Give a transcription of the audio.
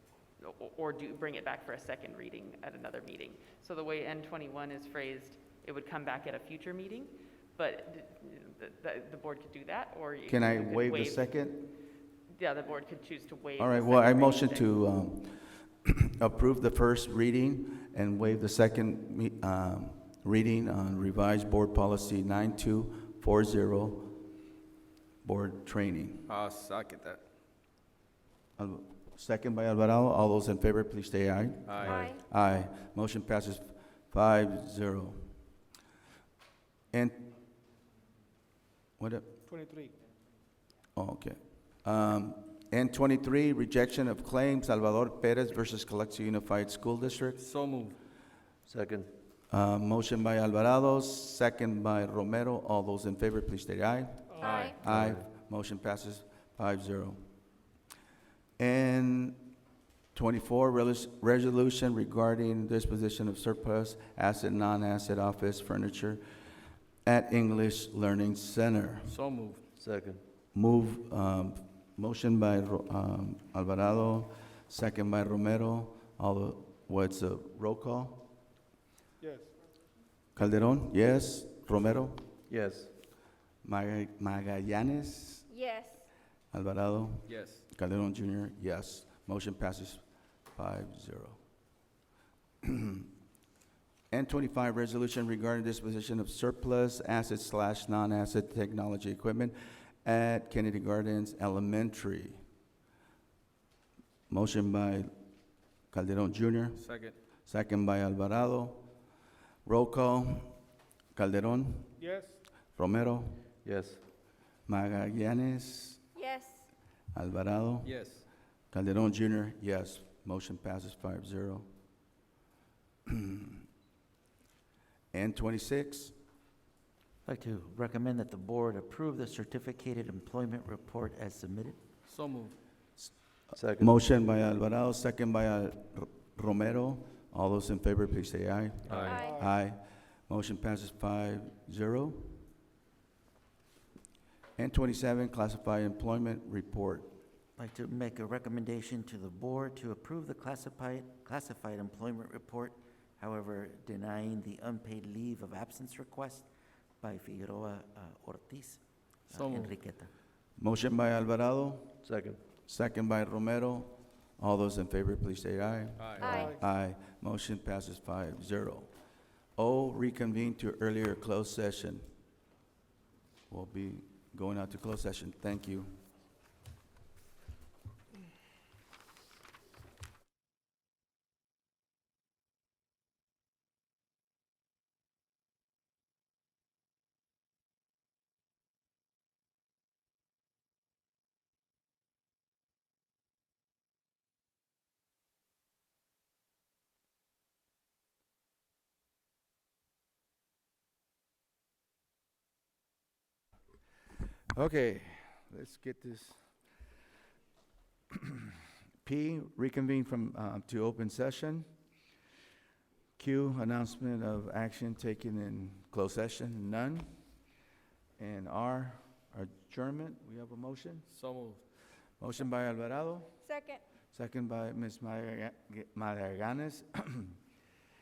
or do, bring it back for a second reading at another meeting. So the way N twenty-one is phrased, it would come back at a future meeting, but the, the, the board could do that, or you Can I you could waive the second? Yeah, the board could choose to waive. All the right, well, I second reading motion thing. to um, approve the first reading and waive the second me- um, reading on revised board policy 9240, board training. I'll second Ah, that. Al- Second by Alvarado, all those in favor, please say aye. Aye. Aye, motion passes five zero. And, what, a- Twenty-three. oh, okay. Um, N twenty-three, rejection of claim, Salvador Perez versus Calexico Unified School District. So move. Second. Uh, motion by Alvarado, second by Romero. All those in favor, please state aye. Aye. Aye. Motion passes five zero. And twenty-four, relis- resolution regarding disposition of surplus asset, non-asset office furniture at English Learning Center. So move. Second. Move, um, motion by, Ro- um, Alvarado, second by Romero. All, the- what's the roll call? Yes. Calderon, yes. Romero? Yes. Maga- Magallanes, Yes. Alvarado, Yes. Calderon Jr., yes. Motion passes five zero. And twenty-five, resolution regarding disposition of surplus asset slash non-asset technology equipment at Kennedy Gardens Elementary. Motion by Calderon Jr., Second. second by Alvarado. Roll call, Calderon, Yes. Romero, Yes. Magallanes, Yes. Alvarado. Yes. Calderon Jr., yes. Motion passes five zero. And twenty-six, I'd like to recommend that the board approve the certificated employment report as submitted. So move. Second. motion by Alvarado, second by uh, R- Romero. All those in favor, please say aye. Aye. Aye. Motion passes five zero. And twenty-seven, classified employment report. I'd like to make a recommendation to the board to approve the classified, classified employment report, however denying the unpaid leave of absence request by Figueroa uh, Ortiz uh, So moved. Enriqueta. Motion by Alvarado, Second. second by Romero. All those in favor, please say aye. Aye. Aye. Aye. Motion passes five zero. O, reconvene to earlier closed session. We'll be going out to closed session. Thank you. Okay, let's get this. P, reconvene from, uh, to open session. Q, announcement of action taken in closed session, none. And R, adjournment. We have a motion. So move. Motion by Alvarado. Second. Second by Ms. Maga- Magallanes.